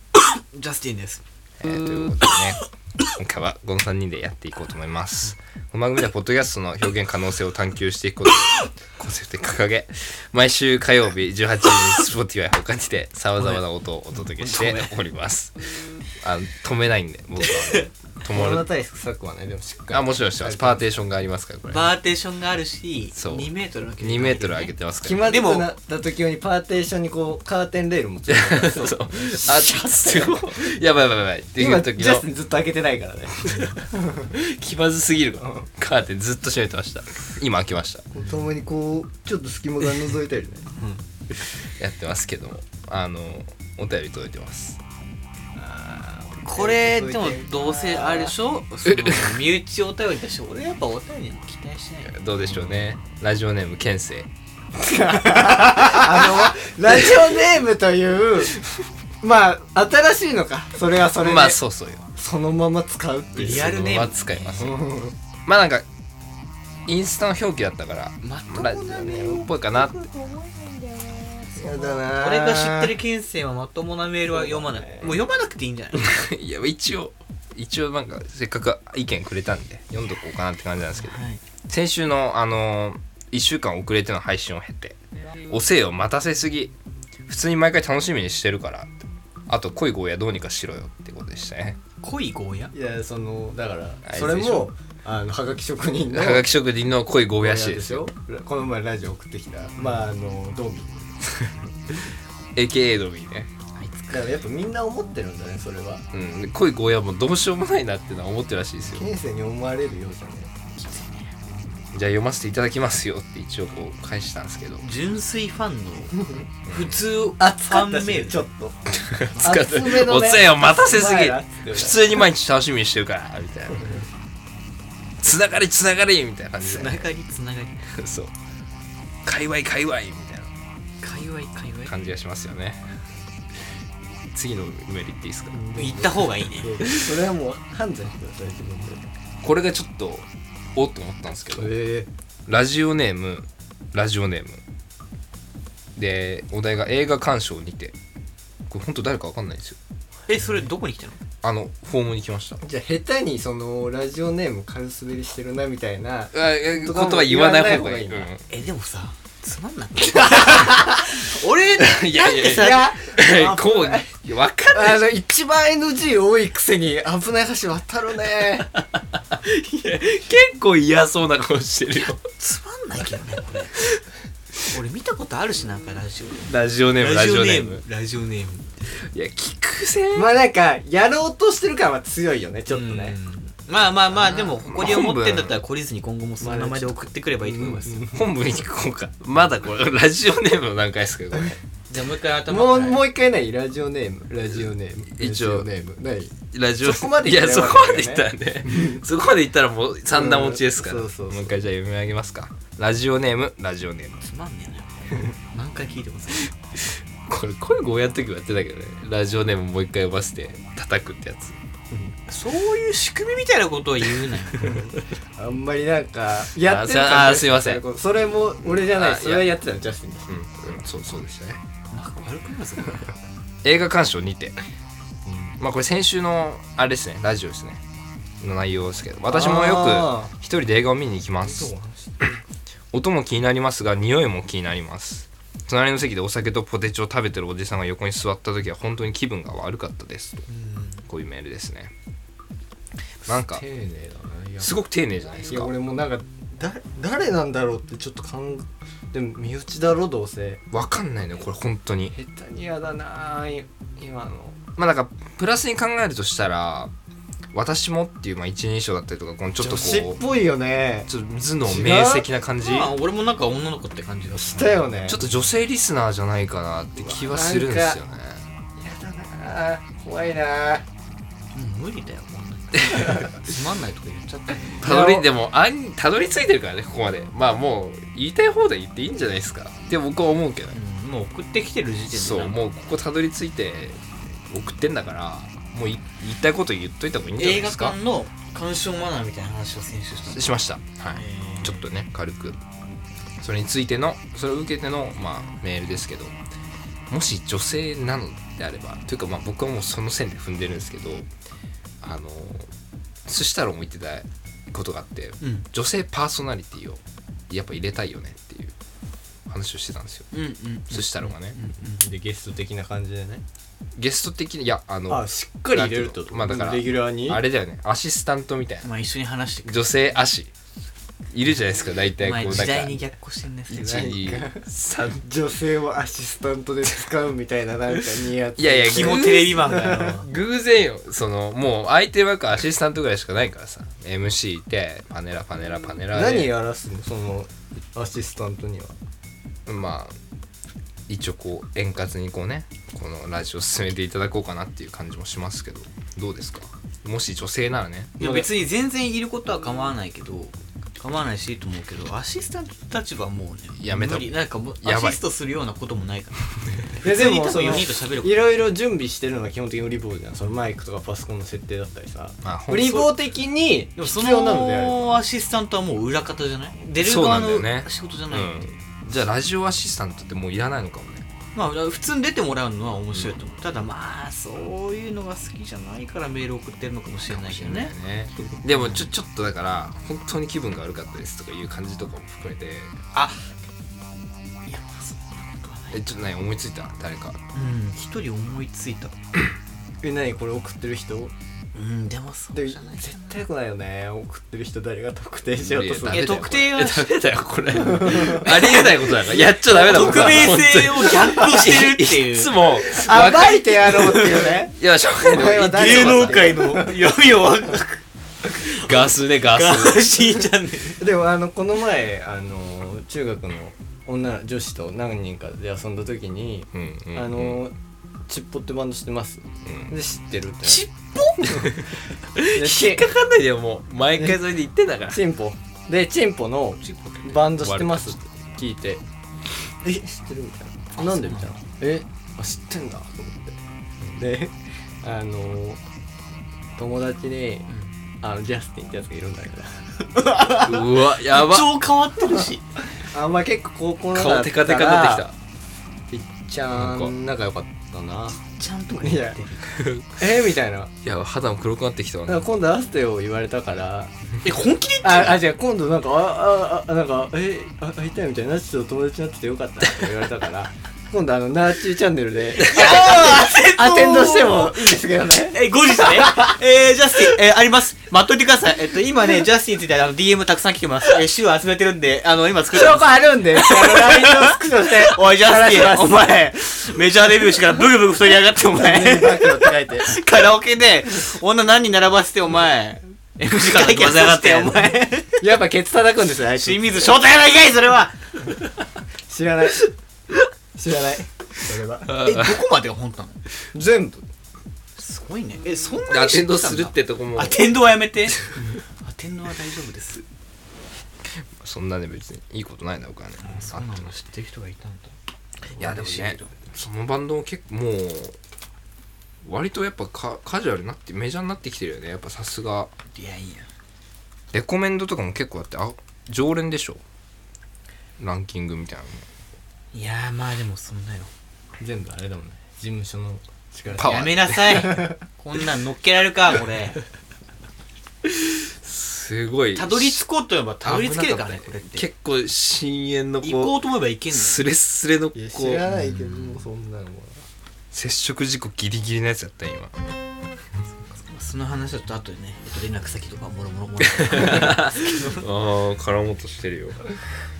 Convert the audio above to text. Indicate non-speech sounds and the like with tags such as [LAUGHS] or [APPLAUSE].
ジャスティンです。えーということでね今回はこの3人でやっていこうと思います。この番組ではポッドキャストの表現可能性を探求していくことをコンセプトに掲げ毎週火曜日18時に Spotify 他にてさまざまな音をお届けしております。あの止めないんで僕は止まる。コロナ対策はねでもしっかり。あもちろんしてます。パーテーションがありますからこれ。バーテーションがあるしそう。2メートルの距離2メートル上げてますから。決まってでもなった時用にパーテーションにこうカーテンレールもついてるそう。そう。あすごい。やばいやばいやばい。ってい今う時ャスずっと開けてないからね。[LAUGHS] 気まずすぎるわカーテンずっと閉めてました。今開けました。たまにこうちょっと隙間が覗いたりね。やってますけども。あのお便り届いてますこれでもどうせあれでしょ？その身内お便りだし俺やっぱお便りに期待しない。どうでしょうね。ラジオネームケンセイ。あのラジオネームというまあ新しいのか。それはそれで、まあそうそうよ。そのまま使うっていう。リアルネーム。は使いますよ。まあなんかインスタの表記だったからまともラジオネームっぽいかなってやだな俺が知ってる県政はまともなメールは読まない。もう読まなくていいんじゃない？[LAUGHS] いや一応一応なんかせっかく意見くれたんで読んどこうかなって感じなんですけど。はい。先週のあの1週間遅れての配信を経て「おせよ待たせすぎ。普通に毎回楽しみにしてるから」あと恋ゴーヤどうにかしろよってことでしたね。恋ゴーヤ？いやそのだからあそれもあのはがき職人のはがき職人の恋ゴーヤ氏ですよ。この前ラジオ送ってきたまああのドーミ [LAUGHS] AKA ドミーねだからやっぱみんな思ってるんだねそれは。うん。で恋ゴーヤもどうしようもないなってのは思ってるらしいですよ。県政に思われるようじゃね。じゃあ読ませていただきますよって一応こう返したんですけど。純粋ファンの普通ファンメールしちょっと。使って厚めのね。おせよ待たせすぎ。お前らっつって普通に毎日楽しみにしてるからみたいな。つながりつながりみたいな感じで。つながりつながり。[LAUGHS] そう。界隈界隈みたい界隈界隈な感じがしますよね。次のメール言っていいですか？行った方がいいね。それはもう判断してください自分でこれがちょっとおっと思ったんですけどえラジオネームラジオネーム。でお題が映画鑑賞にて。これ本当誰かわかんないんですよ。えそれどこに来たの？あのフォームに来ました。じゃあ下手にそのラジオネーム軽滑りしてるなみたいなあえことは言わない方がいい。言わない方がいいえでもさつまんない？[LAUGHS] 俺うんいやいや。いさやいや [LAUGHS] こういやわかんない。あの一番 NG 多いくせに危ない橋渡るね。結構嫌そうな顔してるよ。つまんないけどねこれ。俺見たことあるしなんかラジオラジオネームラジオネーム。ラジオネームいや聞くぜまあなんかやろうとしてる感は強いよねちょっとね。うんまあまあまあでも誇りを持ってんだったら懲りずに今後もその名前で送ってくればいいと思います。本部に行こうか。まだこれラジオネームの段階ですけどね。じゃあもう一回頭もうはいもう一回ない？ラジオネーム。ラジオネーム。一応。ラジオネーム。ないラジオ。そこまでいやそこまで言ったらね。[LAUGHS] そこまで言ったらもう三段持ちですから。うんそうそうもう一回じゃあ読み上げますか。ラジオネーム。ラジオネーム。つまんねえな。何回聞いてもさこれ声ゴーヤの時もやってたけどね。ラジオネームもう一回呼ばせて叩くってやつそういう仕組みみたいなことを言うなよ。[LAUGHS] あんまりなんかやってるかあすいません。それも俺じゃない。あそれはやってたのジャスティンですうん、うん、そうそうでしたね。なんか悪くないぞこ映画鑑賞にて、まあこれ先週のあれですねラジオですね。の内容ですけど。私もよあく一人で映画を見に行きます。音も気になりますが匂いも気になります。隣の席でお酒とポテチを食べてるおじさんが横に座った時は本当に気分が悪かったですと。こういうメールですねなんか丁寧だないや。すごく丁寧じゃないですいやか俺もなんかだ誰なんだろうってちょっと考えでも身内だろどうせ。わかんないねこれ本当に。下手にやだなぁ今の。まあなんかプラスに考えるとしたら私もっていうまあ一人称だったりとかこのちょっと女子っこうぽいよね。ちょっと頭脳明晰な感じ。まあ俺もなんか女の子って感じだしたよね。ちょっと女性リスナーじゃないかなって気はするんですよね。やだなぁ怖いな。ぁもう無理だよ [LAUGHS] つまんないとか言っちゃったよたどりでもあんたどり着いてるからねここまで。まあもう言いたい放題言っていいんじゃないですか。って僕は思うけど。ねうんもう送ってきてる時点でそうもうここたどり着いて送ってんだからもうい言いたいこと言っといた方がいいんじゃない映画ですか。館の鑑賞マナーみたいな話を先週したの。しました。はい。えー。ちょっとね軽く。それについてのそれを受けての、まあ、メールですけど。もし女性なのであればというかまあ僕はもうその線で踏んでるんですけどあの寿司太郎も言ってたことがあってうん。女性パーソナリティをやっぱ入れたいよねっていう話をしてたんですよ。うんうん寿司太郎がね。でゲスト的な感じでね。ゲスト的にいやあのあしっかり入れると？まあだからレギュラーに？あれだよね。アシスタントみたいな。まあ一緒に話して女性足いるじゃないですか大体こうなんか。時代に逆行してんね123女性をアシスタントで使うみたいななんかニヤついやいやキモテレビマンだよ。偶然よ。そのもう相手枠アシスタントぐらいしかないからさ。MC いてパネラパネラパネラで。何やらすのそのアシスタントには。まあ一応こう円滑にこうねこのラジオ進めていただこうかなっていう感じもしますけど。どうですか？もし女性ならね。いや別に全然いることは構わないけど構わないしいいと思うけどアシスタント立場はもうねやめた。無理。なんかもうやばい。アシストするようなこともないから。いや普通に多分4人と喋ること。いろいろ準備してるのが基本的に売り棒じゃん。そのマイクとかパソコンの設定だったりさ。まあほん売り棒的にでもそ必要なのであれば。のアシスタントはもう裏方じゃない？出るそうな側のんだよね。仕事じゃない、うん。じゃあラジオアシスタントってもういらないのかも。ねまあ普通に出てもらうのは面白いと思う、ただまあそういうのが好きじゃないからメール送ってるのかもしれないけどね。ね。でもちょちょっとだから本当に気分が悪かったですとかいう感じとかも含めて。いやまあそんなことはない。えちょっと何思いついた？誰か。うん一人思いついた。え何これ送ってる人？うんでもそうでじゃない絶対来ないよね。送ってる人誰が特定しようとする。いやえ特定はえダメだよこれ。[LAUGHS] ありえないことだから。やっちゃダメだ匿名性を逆行してるっていう。いつも。暴いてやろうっていうね。いやしょうがないお前は誰芸能界の闇をガスねガガスーシーチャンネルでもあのこの前あの中学の女女子と何人かで遊んだ時に、うんうんうん。あのチッポってバンド知ってます、うん。で知ってるって。チッ [LAUGHS] でチ引っかかんないでよもう。毎回それで言ってんだから。チンポ。でチンポのバンド知ってます？って聞いて。え知ってるみたいな。なんでみたいな？えあ知ってんだと思って。であの友達にあのジャスティンってやつがいるんだけど。うわやば。超変わってるし。[LAUGHS] あんま結構高校の顔テカテカになってきいっちゃん仲良かったな。ちゃんとかや。ってる。えみたいな。いや肌も黒くなってきたわら今度会ってよ言われたから。え本気で言ってああじゃあ今度なんかあああなんかえあ会いたいみたいなナチと友達になっててよかったって言われたから今度あのナーチューチャンネルでアテンドしてもいいんですけどねえ、後日ね。えー、ジャスティン、えー、あります。待っといてください。えっと、今ね、[LAUGHS] ジャスティンについてあの DM たくさん来てます。えー、資料集めてるんで、あの、今作ってます。証拠あるんであの LINE のスクショして [LAUGHS] おい、ジャスティン、お前、メジャーデビューしてからブグブグ太りやがって、おバ前。[LAUGHS] カラオケで、女何人並ばせて、お前。MC 会見させて、お前。やっぱケツ叩くんですよ清水翔太やないかい、それは。知らない知らない。それは。え、どこまでが本当なの？全部。すごいね。え、そんなアにテンドするってとこも。アテンドはやめて。アテンドは大丈夫です。そんなね別にいいことないな僕はね。そうなの知ってる人がいたんだ。いやでもねそのバンドも結構もう割とやっぱカカジュアルになってメジャーになってきてるよね。やっぱさすが。いやいやレコメンドとかも結構あってあ常連でしょ？ランキングみたいなのいやーまあでもそんなよ。全部あれだもんね。事務所の力。パワー。やめなさい。こんなん乗っけられるかこれ。すごい。たどり着こうと思えばたどり着けるからねこれって。結構深淵の行ここうと思えば行けんのよ。うスレスレのこい知らないけどもうそんなのも接触事故ギリギリのやつやった今。その話はちょっと後でね、えっと、連絡先とかもろもろもろ [LAUGHS] ああ絡もうとしてるよ